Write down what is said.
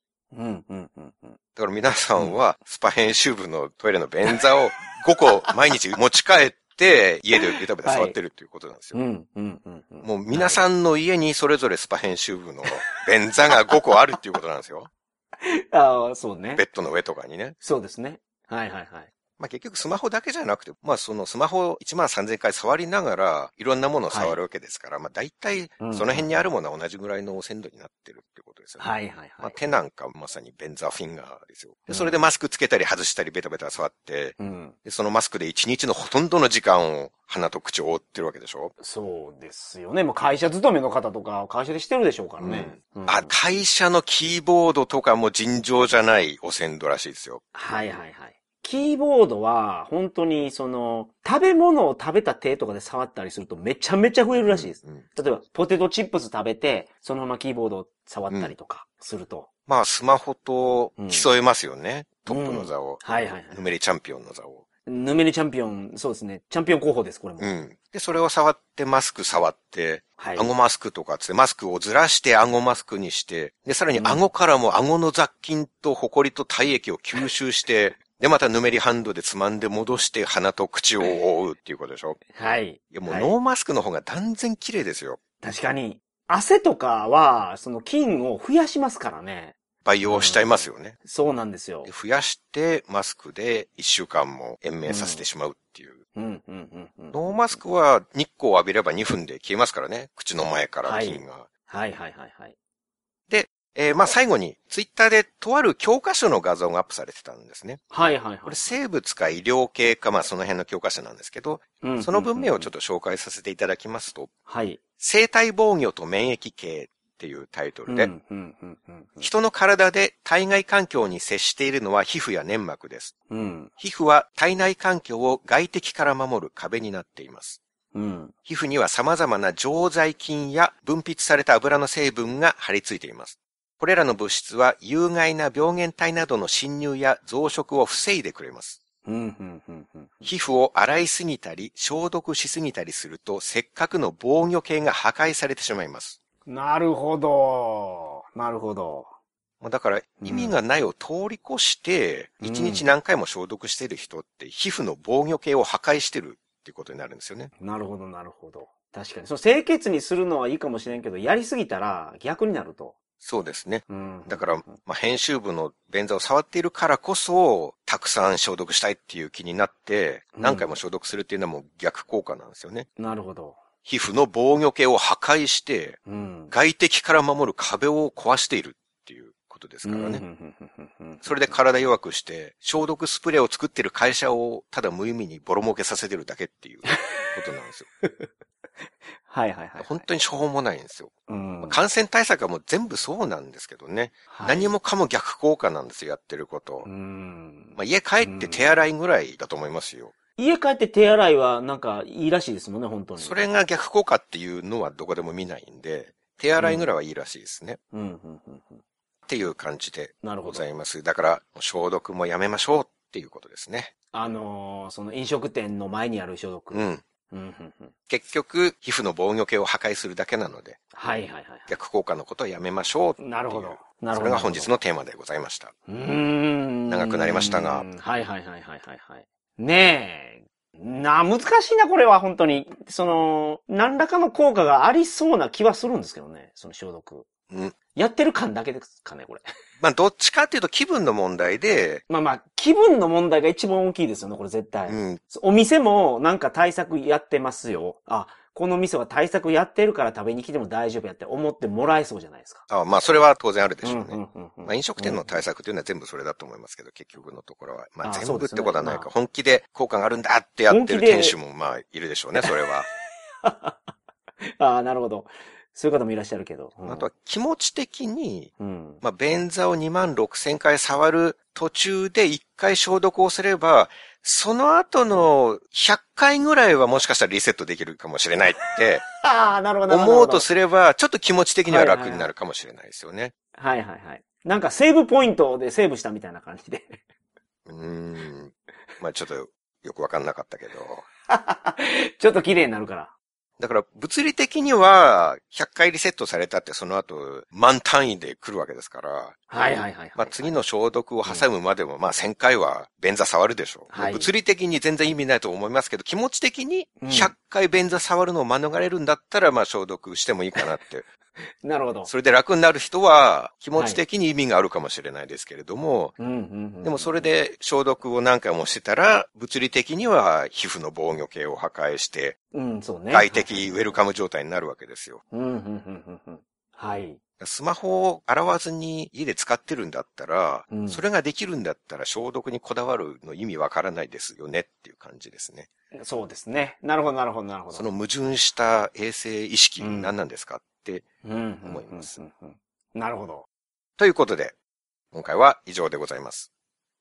うんうんうんうん。だから皆さんは、スパ編集部のトイレの便座を5個毎日持ち帰って、家でベタベタ触ってるっていうことなんですよ。うんうんうんうん。もう皆さんの家にそれぞれスパ編集部の便座が5個あるっていうことなんですよ。ああ、そうねベ。ッドの上とかにね。そうですね。はいはいはい。まあ結局スマホだけじゃなくて、まあそのスマホ1万3000回触りながら、いろんなものを触るわけですから、まあ大体その辺にあるものは同じぐらいの鮮度になってるってことですよね。はいはいまはあい。手なんかまさにベンザーフィンガーですよ。うでんそれでマスクつけたり外したりベタベタ触って、うん。で、そのマスクで一日のほとんどの時間を鼻と口を覆ってるわけでしょ、そうですよね。もう会社勤めの方とか、会社でしてるでしょうからね。うんあ、会社のキーボードとかも尋常じゃない汚染度らしいですよ。はいはいはい。キーボードは、本当に、その、食べ物を食べた手とかで触ったりするとめちゃめちゃ増えるらしいです。うんうん例えば、ポテトチップス食べて、そのままキーボードを触ったりとかすると。まあスマホと競いますよね。うんトップの座を。はいはいはいヌメリチャンピオンの座を。ぬめりチャンピオン、そうですね。チャンピオン候補です、これも。うん。で、それを触って、マスク触って、はい。顎マスクとかつって、マスクをずらして、顎マスクにして、で、さらにうん顎からも顎の雑菌と埃と体液を吸収して、で、またぬめりハンドでつまんで戻して、鼻と口を覆うっていうことでしょ。はい。いや、もうはいノーマスクの方が断然綺麗ですよ。確かに。汗とかは、その菌を増やしますからね。培養しちゃいますよね。そうなんですよで。増やして、マスクで一週間も延命させてしまうっていう。うん、うん、うんうん。ノーマスクは日光を浴びれば2分で消えますからね。口の前から菌が。はいはいはいはい。えーまあ最後に、ツイッターでとある教科書の画像がアップされてたんですね。はいはいこはれい。生物か医療系か、まあその辺の教科書なんですけど、うんその文明をちょっっと。と紹介させていただきますと、はい。生体防御と免疫系っていうタイトルで、うんうんうんうん人の体で体外環境に接しているのは皮膚や粘膜です。うん。皮膚は体内環境を外敵から守る壁になっています。うん。皮膚には様々な常在菌や分泌された油の成分が張り付いています。これらの物質は有害な病原体などの侵入や増殖を防いでくれます。うん。うん。うん。うん。皮膚を洗いすぎたり消毒しすぎたりするとせっかくの防御系が破壊されてしまいます。なるほど。なるほど。まあだから意味がないを通り越して、うん一日何回も消毒している人って皮膚の防御系を破壊してるっていうことになるんですよね。なるほど、なるほど。確かに。その清潔にするのはいいかもしれんけど、やりすぎたら逆になると。そうですね。うん。だから、まあ、編集部の便座を触っているからこそ、たくさん消毒したいっていう気になって、うん何回も消毒するっていうのはもう逆効果なんですよね。なるほど。皮膚の防御系を破壊して、うん。外敵から守る壁を壊しているっていうことですかうらね。んうんうんうんそれで体弱くして、消毒スプレーを作ってる会社をただ無意味にボロ儲けさせてるだけっ ていうことなんですよ。はいはいはい。本当にしょうもないんですよ。うん。感染対策はもう全部そうなんですけどね。はい何。もかも逆効果なんですよ、やってることう。んまあ、。家帰って手洗いぐらいだと思いますよ。家帰って手洗いはなんかいいらしいですもんね、本当に。それが逆効果っていうのはどこでも見ないんで、手洗いぐらいはいいらしいですね。うん。うんうんうん。っていう感じでなるごほざど。います。だから、消毒もやめましょうっていうことですね。あのーその飲食店の前にある消毒。う。ん。うんうんうん。結局、皮膚の防御系を破壊するだけなので、はいはいはいはい。逆効果のことはやめましょう。なるほど。なるほど。それが本日のテーマでございました。うーん。長くなりましたがうんはいはいはいはいはいはい。ねえ。な、難しいな、これは、本当に。その、何らかの効果がありそうな気はするんですけどね、その消毒。うん。やってる感だけですかね、これ。まあ、どっちかっていうと気分の問題で、まあまあ、気分の問題が一番大きいですよね、これ絶対。うん、お店もなんか対策やってますよ。あ、この店は対策やってるから食べに来ても大丈夫やって思ってもらえそうじゃないですか。あまあ、それは当然あるでしょうね。うんうんうんうんまあ、飲食店の対策というのは全部それだと思いますけど、結局のところは。まあ、あ全そう部でっすてねことはないまか。あ本気でこう感があるんだってやって本る気で店主もまあ、いるでしょうね、それは。ああ、なるほど。そういう方もいらっしゃるけど。うんあとは気持ち的に、うん。まあ、便座を2万6千回触る途中で1回消毒をすれば、その後の100回ぐらいはもしかしたらリセットできるかもしれないってあ あ、なるほど。なるほど思うとすれば、ちょっと気持ち的には楽になるかもしれないですよね。はいはいはい。なんかセーブポイントでセーブしたみたいな感じで。 うーん。まあちょっとよくわかんなかったけど。ちょっと綺麗になるから。だから物理的には100回リセットされたってその後満単位で来るわけですから。はいはいはいはい。まあ次の消毒を挟むまでもまあ1000回は便座触るでしょう。はい物理的に全然意味ないと思いますけど、気持ち的にうん100回便座触るのを免れるんだったらまあ消毒してもいいか なって。なるほど。それで楽になる人は気持ち的に意味があるかもしれないですけれども、うんうんうん。でもそれ。で消毒を何回もしてたら、物理的には皮膚の防御系を破壊して、うん、そうね。外敵ウェルカム状態になるわけですよ。うんうんうんうんうん。はい。スマホを洗わずに家で使ってるんだったら、うんそれができるんだったら消毒にこだわるの意味わからないですよねっていう感じですね。そうですね。なるほどなるほどなるほど。その矛盾した衛生意識何なんですかって。うん、うんうん思いますうんうんなるほど。ということで、今回は以上でございます。